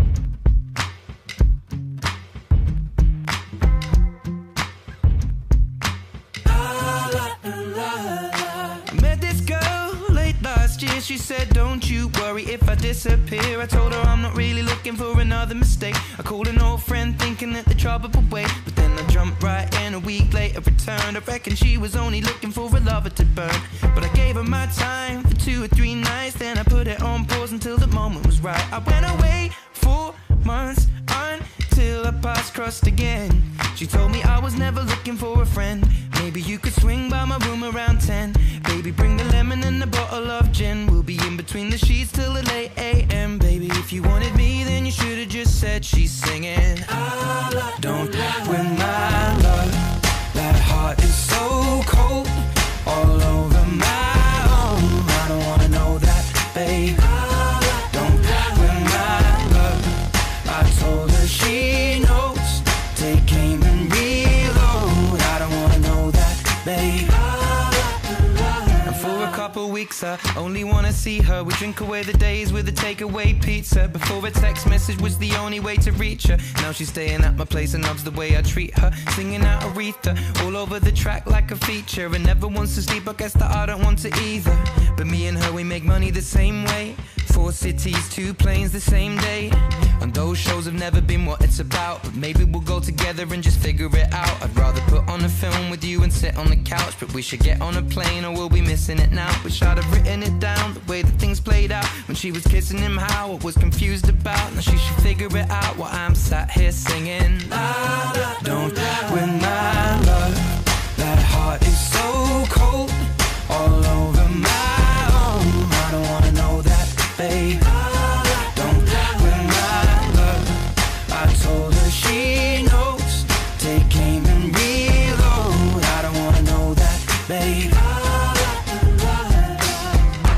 Met this girl late last year. She said, Don't you worry if I disappear. I told her I'm not really looking for another mistake. I called an old friend thinking that the trouble would wait. But then I jumped right in a week later, returned. I reckon she was only looking for a lover to burn. But I gave her my time for two or three nights. Then I put it on pause until the moment was right. I went away for months until our paths crossed again. She told me I was never looking for a friend. Maybe you could swing by my room around 10. Baby, bring the lemon and a bottle of gin. We'll be in between the sheets till the late AM. Baby, if you wanted me, then you should have just said she's singing. Don't play with my love. That heart is so cold. All over my own. I don't wanna know that, babe. Don't play with my love. I told her she knows. Take aim and reload. I don't wanna know that, babe. And for a couple weeks, I only wanna see her. We drink away the days with a takeaway pizza. Before a text message was the only way to reach her. Now she's staying at my place and loves the way I treat her. Singing out Aretha all over the track like a feature. And never wants to sleep, I guess that I don't want to either. But me and her, we make money the same way. Four cities, two planes the same day. And those shows have never been what it's about. But maybe we'll go together and just figure it out. I'd rather put on a film with you and sit on the couch. But we should get on a plane or we'll be missing it now. Wish I'd have written it down the way that things played out. When she was kissing him, how I was confused about. Now she should figure it out while I'm sat here singing. La, la, don't play with my love. That heart is so cold. All over my own. I don't wanna know that, babe. Don't play with my love. I told her she knows. Take aim and reload. I don't wanna know that, babe.